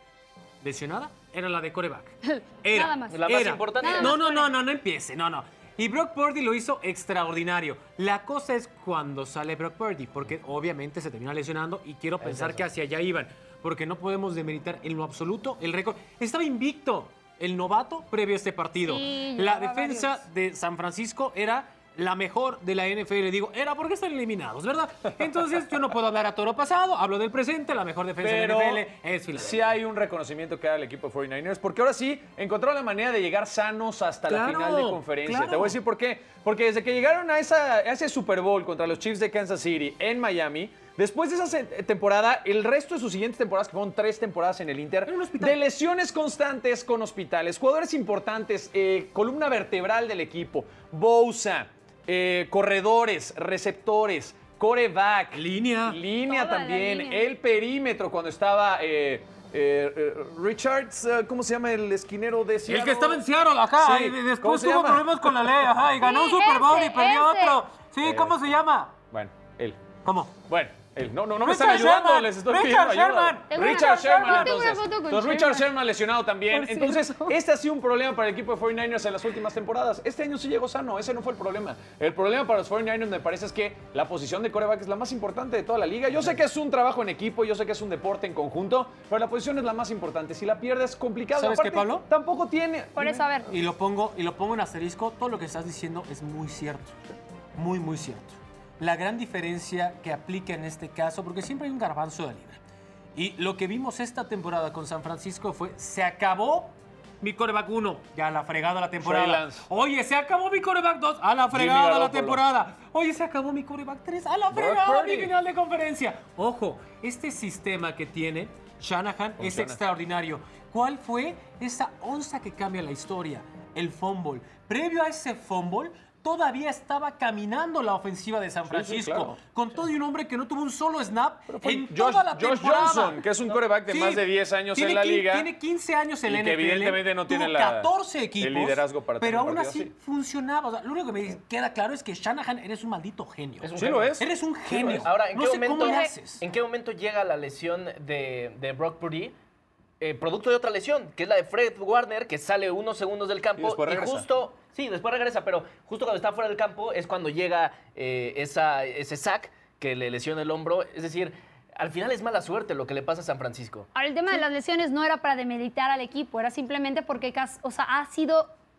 lesionada era la de coreback. Era, Nada más. La más era. importante. Nada No, más no, no, coreback. no, no empiece, no, no. Y Brock Purdy lo hizo extraordinario. La cosa es cuando sale Brock Purdy, porque obviamente se termina lesionando y quiero pensar que hacia allá iban, porque no podemos demeritar en lo absoluto el récord. Estaba invicto el novato previo a este partido. Sí, la llevaba defensa varios. de San Francisco era la mejor de la NFL. Digo, era porque están eliminados, ¿verdad? Entonces yo no puedo hablar a toro pasado, hablo del presente, la mejor defensa Pero de la NFL es Filadelfia. sí hay un reconocimiento que da al equipo de 49ers, porque ahora sí encontraron la manera de llegar sanos hasta la Claro, final de conferencia. claro. Te voy a decir por qué. Porque desde que llegaron a, esa, a ese Super Bowl contra los Chiefs de Kansas City en Miami, después de esa se- temporada, el resto de sus siguientes temporadas, que fueron tres temporadas en el Inter, Era un hospital. de lesiones constantes con hospitales, jugadores importantes, eh, columna vertebral del equipo, Bosa, eh, corredores, receptores, coreback, Línea. Línea Toda la también, línea. el perímetro cuando estaba eh, eh, eh, Richards, eh, ¿cómo se llama el esquinero de Seattle? El que estaba en Seattle acá, Sí, y ¿cómo después se tuvo llama? problemas con la ley, ajá, y ganó Sí, un Super Bowl y ese, perdió ese. otro. Sí, ¿cómo se llama? Bueno, él. ¿Cómo? Bueno, él. No, no, no me están Richard ayudando, Sherman, les estoy Richard pidiendo ayuda. Sherman. Tengo una Richard foto- Sherman, tengo una entonces. foto con Entonces, Richard Sherman. Sherman lesionado también. Por Entonces, cierto. este ha sido un problema para el equipo de 49ers en las últimas temporadas. Este año sí llegó sano, ese no fue el problema. El problema para los 49ers me parece es que la posición de coreback es la más importante de toda la liga. Yo sé que es un trabajo en equipo, yo sé que es un deporte en conjunto, pero la posición es la más importante. Si la pierdes, complicado. ¿Sabes qué, Pablo? Tampoco tiene... Por eso, a ver. Y lo pongo, y lo pongo en asterisco, todo lo que estás diciendo es muy cierto. Muy, muy cierto. La gran diferencia que aplica en este caso, porque siempre hay un garbanzo de libre. Y lo que vimos esta temporada con San Francisco fue, se acabó mi coreback 1, ya la fregada la Trey temporada. Lance. Oye, se acabó mi coreback 2, a la fregada Garoppolo. la temporada. Oye, se acabó mi coreback 3, a la fregada mi Purdy. final de conferencia. Ojo, este sistema que tiene Shanahan es Funciona. extraordinario. ¿Cuál fue esa onza que cambia la historia? El fumble. Previo a ese fumble, todavía estaba caminando la ofensiva de San sí, Francisco. claro. Con todo y un hombre que no tuvo un solo snap Fue en Josh, toda la Josh temporada. Johnson, que es un coreback de Sí, más de 10 años tiene en la quin- liga. Tiene 15 años en Y la que NFL. evidentemente no tiene tuvo la- 14 el equipos. liderazgo para tener Pero un aún partido así así. funcionaba. O sea, lo único que me queda claro es que Shanahan eres un maldito genio. Es un Sí lo es. Eres un genio. Ahora, ¿en, no qué sé momento, cómo le haces. ¿en qué momento llega la lesión de, de Brock Purdy? Eh, producto de otra lesión, que es la de Fred Warner, que sale unos segundos del campo Y después regresa. justo, sí, después regresa, pero justo cuando está fuera del campo es cuando llega eh, esa, ese sack que le lesiona el hombro. Es decir, al final es mala suerte lo que le pasa a San Francisco. Ah, Ahora, el tema de las lesiones no era para demeritar al equipo, era simplemente porque cas- o sea, ha sido